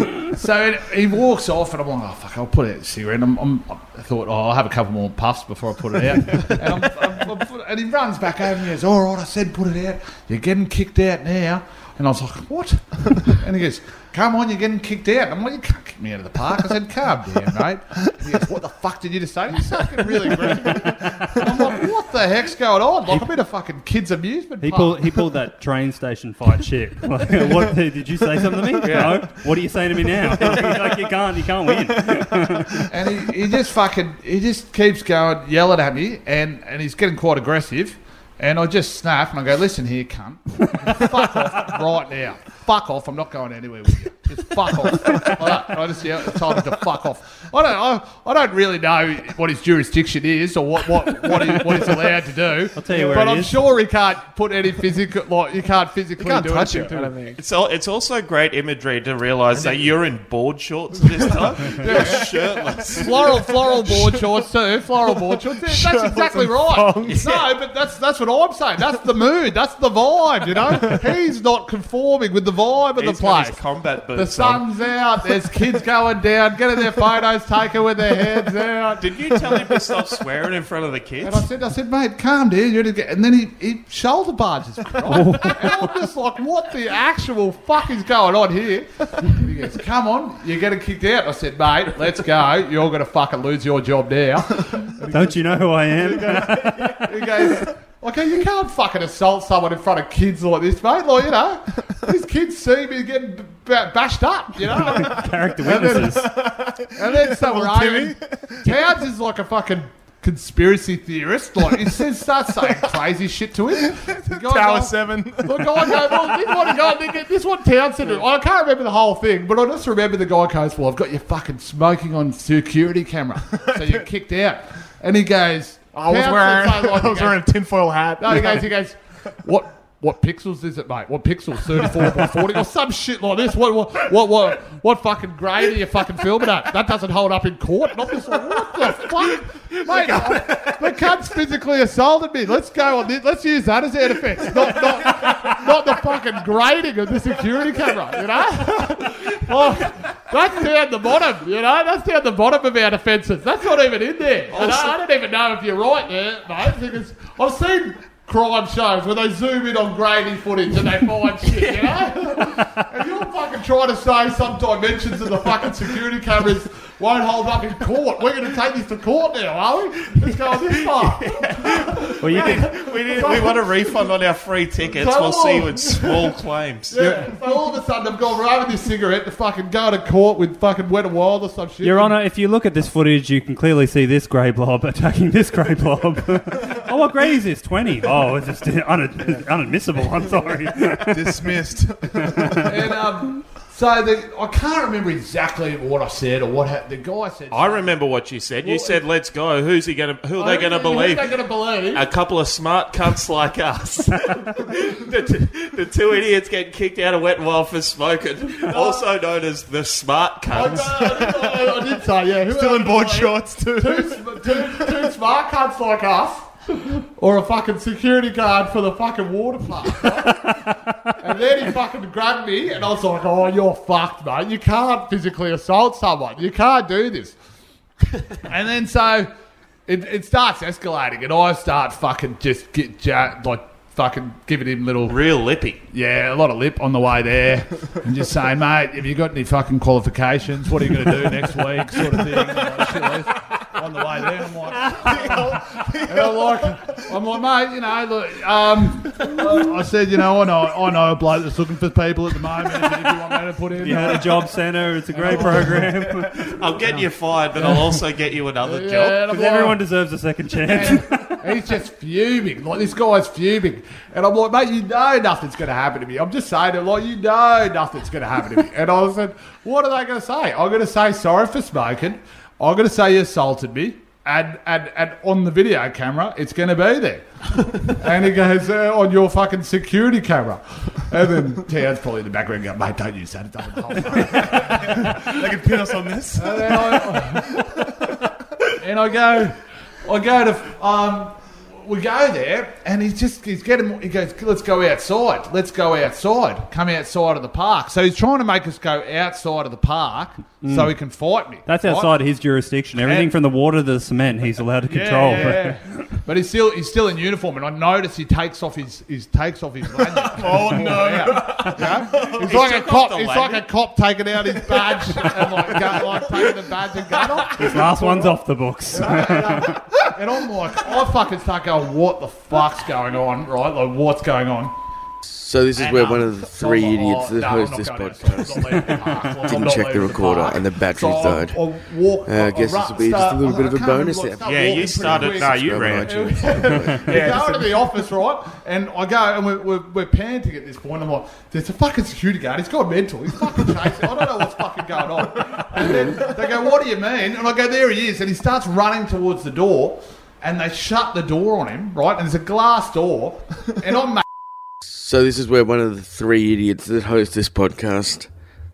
so it, he walks off, and I'm like, oh fuck, I'll put out a cigarette. And I'm, I'm, I thought, oh, I'll have a couple more puffs before I put it out. and, I'm, I'm, I'm, put- and he runs back over and he goes, all right, I said put it out. You're getting kicked out now. And I was like, what? and he goes, come on, you're getting kicked out. I'm like, you can't kick me out of the park. I said, calm down, mate. He goes, what the fuck did you just say? He's fucking really aggressive. I'm like, what the heck's going on? Like, I'm in a fucking kids' amusement He park. pulled, he pulled that train station fight shit. Like, what the, did you say something to me? No. What are you saying to me now? like, you can't, you can't win. and he, he just fucking he just keeps going yelling at me and and he's getting quite aggressive and I just snap and I go, listen here, cunt. Fuck off right now. Fuck off. I'm not going anywhere with you. Just fuck off. I, don't- I just yeah, told him to fuck off. I don't. I, I don't really know what his jurisdiction is or what what what, he, what he's allowed to do. I'll tell you where But it I'm is. sure he can't put any physical. Like you can't physically can't do touch anything it. I to him. don't think. It's all, it's also great imagery to realise that you're in board shorts this time. you're shirtless. floral floral board shorts too. Floral board shorts. Yeah, That's exactly right. No, but that's that's what I'm saying. That's the mood. That's the vibe. You know, he's not conforming with the vibe of He's the got his place. combat The boots on. sun's out. There's kids going down, getting their photos taken with their heads out. Did you tell him to stop swearing in front of the kids? And I said, I said, mate, calm down. You're gonna get... And then he, he shoulder barges me, right? and I'm just like, what the actual fuck is going on here? And he goes, come on, you're getting kicked out. I said, mate, let's go. You're going to fucking lose your job now. Don't you know who I am? He goes, okay, you can't fucking assault someone in front of kids like this, mate. Like, you know, these kids see me getting b- ba- bashed up, you know? Character witnesses. And then someone arguing. Towns is like a fucking conspiracy theorist. Like, he says, starts saying crazy shit to him. The guy Tower goes, Seven. the guy goes, well, this one, guy, nigga, this one Townsend. I can't remember the whole thing, but I just remember the guy goes, well, I've got you fucking smoking on security camera. So you're kicked out. And he goes, I was wearing Townsend's like- I was wearing a tinfoil hat. no, he goes, he goes, what what pixels is it, mate? What pixels? Thirty four by forty or some shit like this. What what what what, what fucking grade are you fucking filming at? That doesn't hold up in court. And I'm just like, what the fuck? Mate, I- the cunt's physically assaulted me. Let's go on this. Let's use that as air defense. Not not not the fucking grading of the security camera, you know? Oh, that's down the bottom, you know? That's down the bottom of our defences. That's not even in there. And I, I don't even know if you're right there, mate, because I've seen crime shows where they zoom in on grainy footage and they find shit, you know? and you're fucking trying to say some dimensions of the fucking security cameras won't hold up in court. We're going to take this to court now, are we? Let's go this far. Well, you can, We, need, we want a refund on our free tickets. We'll see you in small claims. Yeah. So all of a sudden, I've gone right with this cigarette to fucking go to court with fucking Wet and Wild or some shit. Your Honour, if you look at this footage, you can clearly see this grey blob attacking this grey blob. oh, what grade is this? 20. Oh, it's just un- unadmissible. I'm sorry. Dismissed. And um, so the, I can't remember exactly what I said or what ha- the guy said. I remember what you said. You Well, said, "Let's go." Who's he gonna? Who are they gonna believe? They're going to believe. A couple of smart cunts like us. the, t- the two idiots getting kicked out of Wet and Wild for smoking, also known as the smart I, cunts. I, I, I did say, yeah. Who Still are in they board gonna shorts too. believe? Two, two, two smart cunts like us, or a fucking security guard for the fucking water park. right? and then he fucking grabbed me, and I was like, "Oh, you're fucked, mate. You can't physically assault someone. You can't do this." and then so it, it starts escalating, and I start fucking just get ja- like fucking giving him little Real lippy. yeah, a lot of lip on the way there, and just saying, mate, have you got any fucking qualifications? What are you going to do next week? Sort of thing. Like, shit like this. on the way there, I'm like, and I'm like, I'm like, mate, you know, look, um, I said, you know, I know, I know a bloke that's looking for people at the moment. If you want me to put in, You had a job centre. It's a great program. I'll get you fired, but I'll also get you another job. and I'm Because like- everyone deserves a second chance. He's just fuming. Like, this guy's fuming. And I'm like, mate, you know nothing's going to happen to me. I'm just saying it like, you know nothing's going to happen to me. And I said, what are they going to say? I'm going to say sorry for smoking. I'm going to say you assaulted me. And, and, and on the video camera, it's going to be there. and he goes, uh, on your fucking security camera. And then Towns probably in the background going, mate, don't use that. It doesn't hold up." They can pin us on this. And then I, and I go, I go to um, we go there, and he's just he's getting. He goes, "Let's go outside. Let's go outside. Come outside of the park." So he's trying to make us go outside of the park so he can fight me. Mm. That's right? outside his jurisdiction. Everything from the water to the cement, he's allowed to control. Yeah, yeah, yeah. but he's still he's still in uniform, and I notice he takes off his his takes off his lanyard. oh no! He's He like a took off cop. the He's like a cop taking out his badge and like, go, like taking the badge and going off. His last one's off the books. And I'm like, I fucking start going, what the fuck's going on, right? Like, what's going on? So this is where one of the three idiots oh, that hosts this podcast didn't didn't check the recorder and the batteries died. I, I, walk, Uh, I guess run- this will be just start- a little bit of a I can't bonus remember, there. start Yeah, walking you pretty started. quick. No, you ran. Grab an yeah, go to the office, right? And I go, and we're, we're, we're panting at this point. I'm like, there's a fucking security guard. He's gone mental. He's fucking chasing. I don't know what's fucking going on. And then they go, what do you mean? And I go, there he is. And he starts running towards the door. And they shut the door on him, right? And there's a glass door. And I'm So this is where one of the three idiots that hosts this podcast